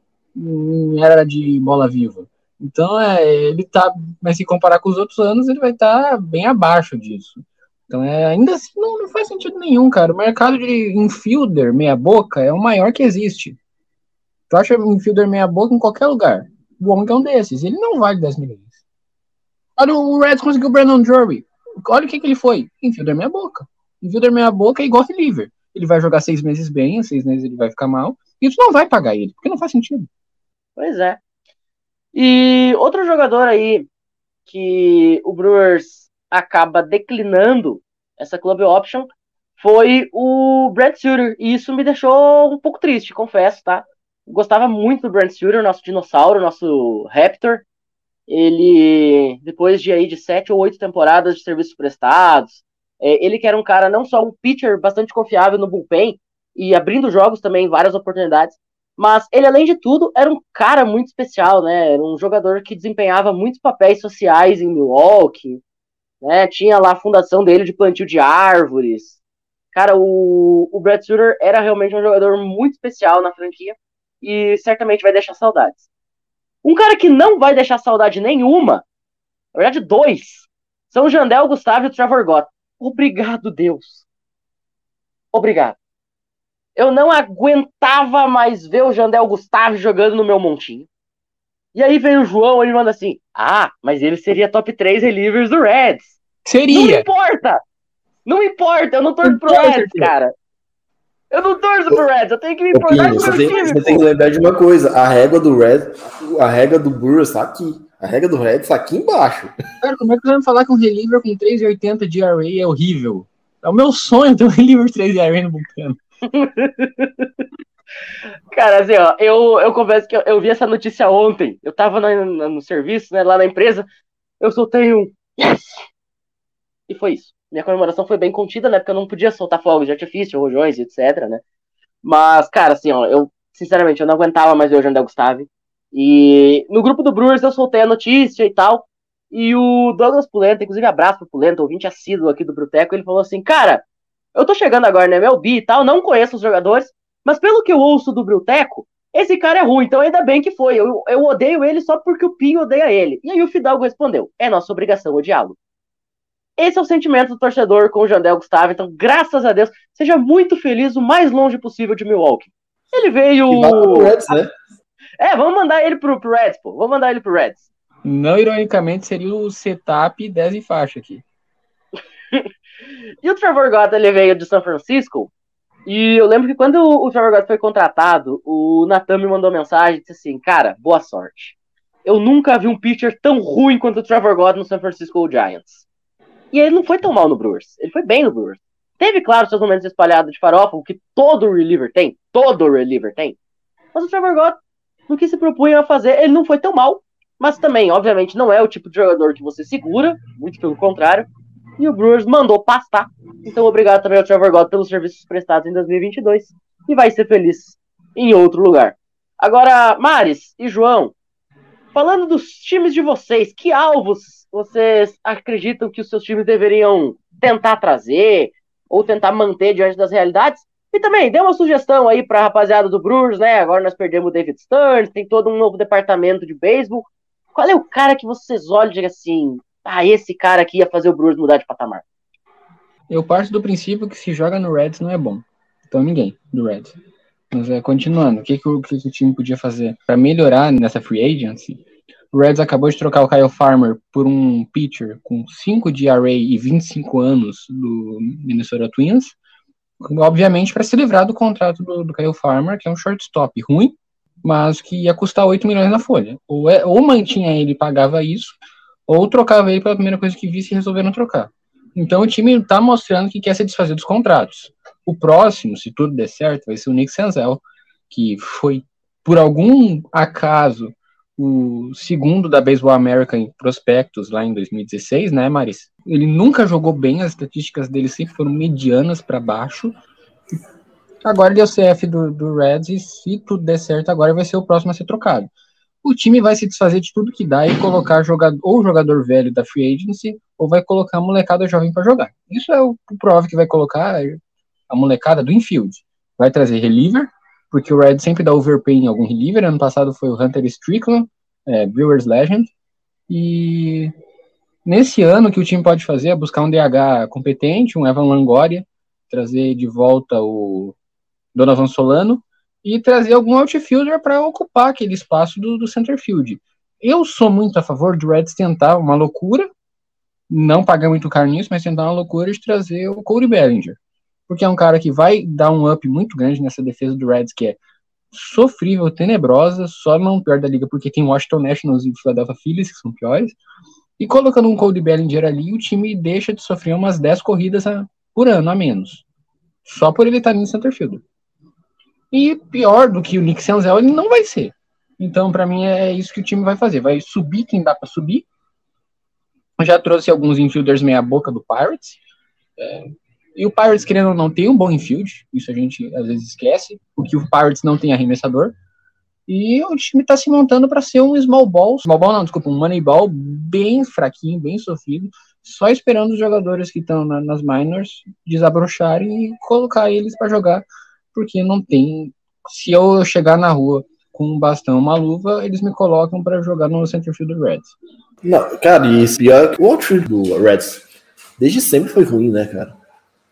Era de bola viva. Então, é, ele tá. Mas se comparar com os outros anos, ele vai estar tá bem abaixo disso. Então, é, ainda assim, não, não faz sentido nenhum, cara. O mercado de infielder meia-boca é o maior que existe. Tu acha infielder meia-boca em qualquer lugar. O Wong é um desses. Ele não vale 10 milhões. Olha, o Reds conseguiu o Brandon Drury. Olha o que, que ele foi. Infielder meia-boca. Infielder meia-boca é igual reliever. Ele vai jogar seis meses bem, seis meses ele vai ficar mal. E tu não vai pagar ele, porque não faz sentido. Pois é. E outro jogador aí que o Brewers acaba declinando essa club option foi o Brad Suter. E isso me deixou um pouco triste, confesso, tá? Gostava muito do Brad Suter, nosso dinossauro, nosso Raptor. Ele, depois de aí de sete ou oito temporadas de serviços prestados, é, ele que era um cara não só um pitcher bastante confiável no bullpen e abrindo jogos também várias oportunidades, mas ele além de tudo era um cara muito especial, né? Era um jogador que desempenhava muitos papéis sociais em Milwaukee, né? Tinha lá a fundação dele de plantio de árvores. Cara, o, o Brad Suter era realmente um jogador muito especial na franquia e certamente vai deixar saudades. Um cara que não vai deixar saudade nenhuma, na verdade, dois, são o Jandel Gustavo e o Trevor Gott. Obrigado, Deus. Obrigado. Eu não aguentava mais ver o Jandel Gustavo jogando no meu montinho. E aí vem o João e manda assim: Ah, mas ele seria top 3 relievers do Reds. Seria. Não importa! Não importa, eu não torço pro Reds, cara. Eu não torço pro Reds, eu tenho que me importar com o time. Você tem que lembrar de uma coisa, a régua do Reds, a régua do Brewers tá aqui. A régua do Reds tá aqui embaixo. Cara, como é que você vai falar que um reliever com 3,80 de RA é horrível? É o meu sonho ter um reliever 3 de RA no bullpen. Cara, assim, ó, eu, eu confesso que eu, eu vi essa notícia ontem. Eu tava no, no serviço, né, lá na empresa. Eu soltei um yes! E foi isso. Minha comemoração foi bem contida, né? Porque eu não podia soltar fogos de artifício, rojões, etc, né? Mas, cara, assim, ó, eu, sinceramente, eu não aguentava mais ver o Jandel Gustave. E no grupo do Brewers eu soltei a notícia e tal. E o Douglas Pulenta, inclusive abraço pro Pulenta, ouvinte assíduo aqui do Bruteco, ele falou assim, cara, eu tô chegando agora na MLB e tal, não conheço os jogadores, mas pelo que eu ouço do Bruteco, esse cara é ruim, então ainda bem que foi. Eu, eu odeio ele só porque o Pinho odeia ele. E aí o Fidalgo respondeu: é nossa obrigação odiá-lo. Esse é o sentimento do torcedor com o Jandel Gustavo. Então, graças a Deus, seja muito feliz o mais longe possível de Milwaukee. Ele veio. Pro Reds, né? É, vamos mandar ele pro, pro Reds, pô. Vamos mandar ele pro Reds. Não, ironicamente, seria o setup 10 em faixa aqui. e o Trevor Gott, ele veio de São Francisco e eu lembro que quando o Trevor Gott foi contratado, o Natan me mandou mensagem e disse assim: Cara, boa sorte. Eu nunca vi um pitcher tão ruim quanto o Trevor Gott no San Francisco Giants. E ele não foi tão mal no Brewers. Ele foi bem no Brewers. Teve, claro, seus momentos espalhados de farofa, o que todo reliever tem. Todo reliever tem. Mas o Trevor Gott, no que se propunha a fazer, ele não foi tão mal. Mas também, obviamente, não é o tipo de jogador que você segura, muito pelo contrário e o Brewers mandou pastar. Então, obrigado também ao Trevor Gott pelos serviços prestados em 2022 e vai ser feliz em outro lugar. Agora, Maris e João, falando dos times de vocês, que alvos vocês acreditam que os seus times deveriam tentar trazer ou tentar manter diante das realidades? E também, dê uma sugestão aí para a rapaziada do Brewers, né? Agora nós perdemos o David Stearns, tem todo um novo departamento de beisebol. Qual é o cara que vocês olham e assim, ah, esse cara aqui ia fazer o Brewers mudar de patamar. Eu parto do princípio que se joga no Reds não é bom. Então ninguém do Reds. Mas é, continuando, o que, que, o, que, que o time podia fazer para melhorar nessa free agency? O Reds acabou de trocar o Kyle Farmer por um pitcher com 5 de ERA e 25 anos do Minnesota Twins. Obviamente para se livrar do contrato do, do Kyle Farmer, que é um shortstop ruim, mas que ia custar 8 milhões na folha. Ou, é, ou mantinha ele e pagava isso, ou trocava ele pela primeira coisa que visse e resolveram trocar. Então o time está mostrando que quer se desfazer dos contratos. O próximo, se tudo der certo, vai ser o Nick Senzel, que foi, por algum acaso, o segundo da Baseball America em prospectos lá em 2016, né, Maris? Ele nunca jogou bem, as estatísticas dele sempre foram medianas para baixo. Agora ele é o CF do, do Reds e se tudo der certo, agora vai ser o próximo a ser trocado o time vai se desfazer de tudo que dá e colocar jogador, ou jogador velho da free agency, ou vai colocar a molecada jovem para jogar. Isso é o, o prove que vai colocar a molecada do infield. Vai trazer reliever, porque o Red sempre dá overpay em algum reliever. Ano passado foi o Hunter Strickland, é, Brewers Legend. E nesse ano o que o time pode fazer é buscar um DH competente, um Evan Langoria, trazer de volta o Donovan Solano e trazer algum outfielder para ocupar aquele espaço do, do center field. Eu sou muito a favor de Reds tentar uma loucura, não pagar muito caro nisso, mas tentar uma loucura de trazer o Cody Bellinger. Porque é um cara que vai dar um up muito grande nessa defesa do Reds, que é sofrível, tenebrosa, só não pior da liga, porque tem Washington Nationals e Philadelphia Phillies, que são piores. E colocando um Cody Bellinger ali, o time deixa de sofrer umas 10 corridas a, por ano a menos. Só por ele estar no center field. E pior do que o Nick Senzel, ele não vai ser. Então, para mim, é isso que o time vai fazer. Vai subir quem dá para subir. Eu já trouxe alguns infielders meia-boca do Pirates. É, e o Pirates, querendo ou não, tem um bom infield. Isso a gente às vezes esquece. Porque o Pirates não tem arremessador. E o time está se montando para ser um small ball. Small ball não, desculpa, um money ball bem fraquinho, bem sofrido. Só esperando os jogadores que estão na, nas minors desabrocharem e colocar eles para jogar porque não tem. Se eu chegar na rua com um bastão, uma luva, eles me colocam para jogar no center field do Reds. Não, cara, e pior que o outfield do Reds desde sempre foi ruim, né, cara?